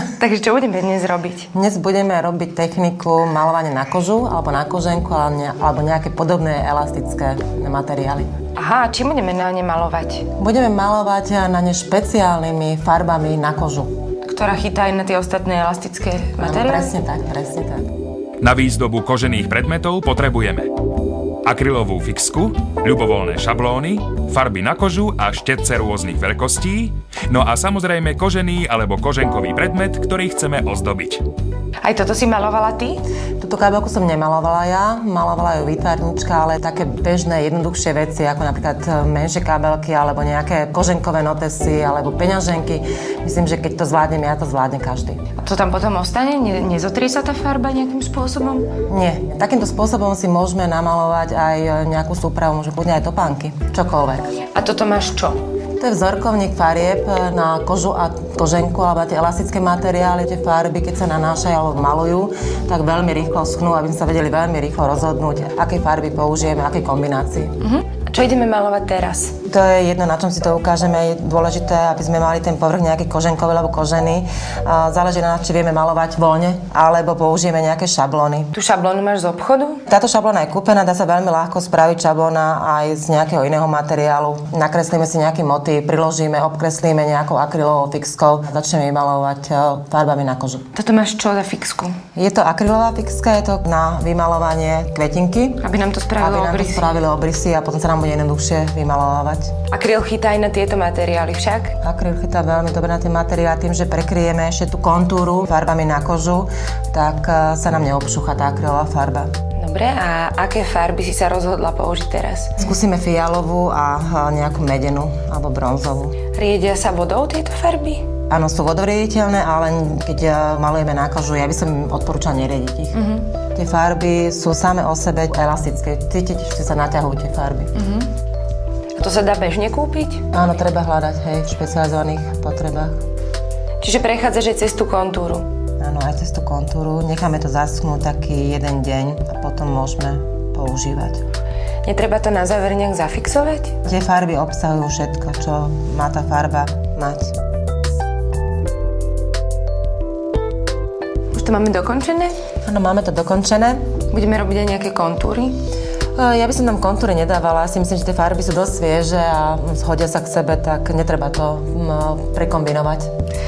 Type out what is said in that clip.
Takže čo budeme dnes robiť? Dnes budeme robiť techniku malovania na kožu alebo na koženku alebo nejaké podobné elastické materiály. Aha, čím budeme na ne malovať? Budeme malovať na ne špeciálnymi farbami na kožu. Ktorá chytá aj na tie ostatné elastické materiály? Áno, presne tak, presne tak. Na výzdobu kožených predmetov potrebujeme akrylovú fixku, ľubovoľné šablóny, farby na kožu a štetce rôznych veľkostí, no a samozrejme kožený alebo koženkový predmet, ktorý chceme ozdobiť. Aj toto si malovala ty? Túto kabelku som nemalovala ja, malovala ju výtvarnička, ale také bežné, jednoduchšie veci, ako napríklad e, menšie kabelky, alebo nejaké koženkové notesy, alebo peňaženky. Myslím, že keď to zvládnem ja, to zvládne každý. A to tam potom ostane? Ne- nezotrie sa tá farba nejakým spôsobom? Nie. Takýmto spôsobom si môžeme namalovať aj nejakú súpravu, môžeme kľudne aj topánky, čokoľvek. A toto máš čo? To je vzorkovník farieb na kožu a koženku alebo tie elastické materiály, tie farby, keď sa nanášajú alebo malujú, tak veľmi rýchlo schnú, aby sme sa vedeli veľmi rýchlo rozhodnúť, aké farby použijeme, aké kombinácii. Uh-huh. Čo ideme malovať teraz? To je jedno, na čom si to ukážeme. Je dôležité, aby sme mali ten povrch nejaký koženkový alebo kožený. Záleží na nás, či vieme malovať voľne, alebo použijeme nejaké šablóny. Tu šablónu máš z obchodu? Táto šablóna je kúpená, dá sa veľmi ľahko spraviť šablóna aj z nejakého iného materiálu. Nakreslíme si nejaký motív, priložíme, obkreslíme nejakou akrylovou fixkou a začneme vymalovať e, farbami na kožu. Toto máš čo za fixku? Je to akrylová fixka, je to na vymalovanie kvetinky. Aby nám to spravilo aby nám obrysy. to spravili obrysy a potom sa nám bude jednoduchšie vymalovávať. Akryl chytá aj na tieto materiály však? Akryl chytá veľmi dobre na tie materiály tým, že prekryjeme ešte tú kontúru farbami na kožu, tak e, sa nám neobšucha tá akrylová farba. Dobre, a aké farby si sa rozhodla použiť teraz? Skúsime fialovú a e, nejakú medenú alebo bronzovú. Riedia sa vodou tieto farby? Áno, sú vodoriediteľné, ale keď e, malujeme na kožu, ja by som odporúčala neriediť ich. Uh-huh. Tie farby sú same o sebe elastické. Cítite, že sa naťahujú tie farby. Uh-huh. To sa dá bežne kúpiť? Áno, treba hľadať, hej, v špecializovaných potrebách. Čiže prechádzaš aj cez tú kontúru? Áno, aj cez tú kontúru. Necháme to zaschnúť taký jeden deň a potom môžeme používať. Netreba to na záver nejak zafixovať? Tie farby obsahujú všetko, čo má tá farba mať. Už to máme dokončené? Áno, máme to dokončené. Budeme robiť aj nejaké kontúry? Ja by som tam kontúry nedávala, si myslím, že tie farby sú dosť svieže a zhodia sa k sebe, tak netreba to prekombinovať.